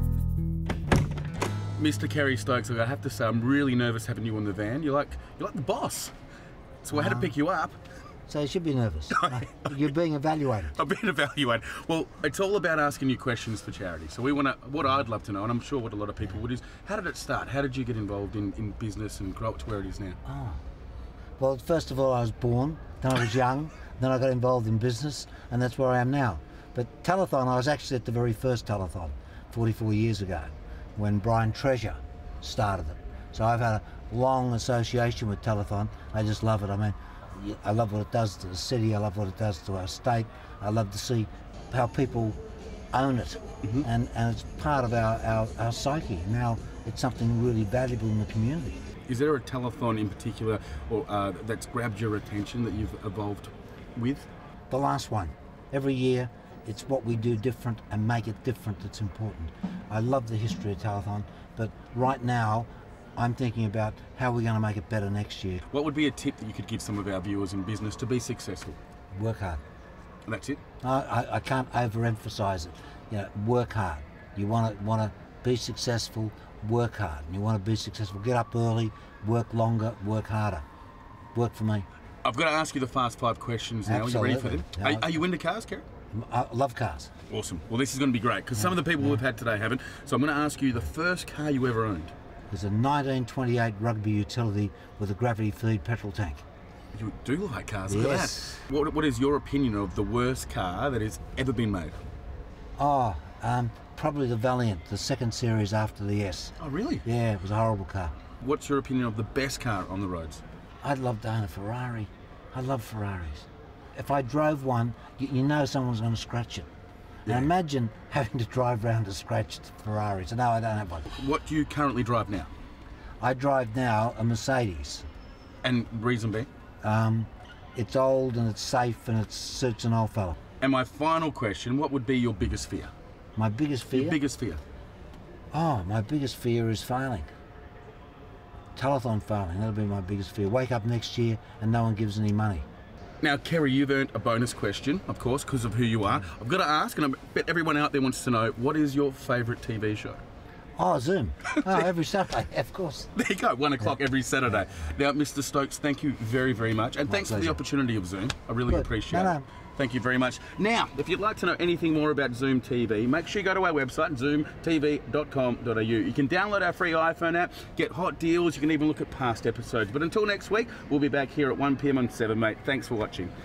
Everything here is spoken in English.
Mr. Kerry Stokes, I have to say, I'm really nervous having you on the van. You're like, you're like the boss. So I had to uh-huh. pick you up. So you should be nervous. You're being evaluated. I'm being evaluated. Well, it's all about asking you questions for charity. So we want to, what I'd love to know, and I'm sure what a lot of people would, is how did it start? How did you get involved in, in business and grow up to where it is now? Oh. Well, first of all, I was born, then I was young, then I got involved in business, and that's where I am now. But telethon, I was actually at the very first telethon 44 years ago when Brian Treasure started it. So I've had a long association with telethon. I just love it. I mean, I love what it does to the city. I love what it does to our state. I love to see how people own it, and, and it's part of our, our, our psyche. Now it's something really valuable in the community. Is there a telethon in particular or uh, that's grabbed your attention that you've evolved with? The last one. Every year, it's what we do different and make it different that's important. I love the history of telethon, but right now, I'm thinking about how we're going to make it better next year. What would be a tip that you could give some of our viewers in business to be successful? Work hard. And that's it. I, I, can't overemphasize it. You know, work hard. You want to want to be successful. Work hard. You want to be successful. Get up early. Work longer. Work harder. Work for me. I've got to ask you the fast five questions now. Are you ready for them? Absolutely. Are, are you into cars, Kerry? I love cars. Awesome. Well, this is going to be great because some of the people we've had today haven't. So I'm going to ask you the first car you ever owned. There's a 1928 rugby utility with a gravity feed petrol tank. You do like cars. Look Yes. at that. What, what is your opinion of the worst car that has ever been made? Oh, um, probably the Valiant, the second series after the S. Oh, really? Yeah, it was a horrible car. What's your opinion of the best car on the roads? I'd love to own a Ferrari. I love Ferraris. If I drove one, you, you know someone's going to scratch it. Now imagine having to drive around a scratched Ferrari. So no, I don't have one. What do you currently drive now? I drive now a Mercedes. And reason being? Um, it's old and it's safe and it suits an old fella. And my final question, what would be your biggest fear? My biggest fear? Your biggest fear? Oh, my biggest fear is failing. Telethon failing, that'll be my biggest fear. Wake up next year and no one gives any money. Now, Kerry, you've earned a bonus question, of course, because of who you are. I've got to ask, and I bet everyone out there wants to know, what is your favourite TV show? Oh, Zoom. Oh, every Saturday, of course. There you go, one o'clock every Saturday. Now, Mr. Stokes, thank you very, very much. And thanks for the opportunity of Zoom. I really Good. appreciate No, it. Thank you very much. Now, if you'd like to know anything more about Zoom TV, make sure you go to our website, zoomtv.com.au. You can download our free iPhone app, get hot deals, you can even look at past episodes. But until next week, we'll be back here at 1 pm on 7mate. Thanks for watching.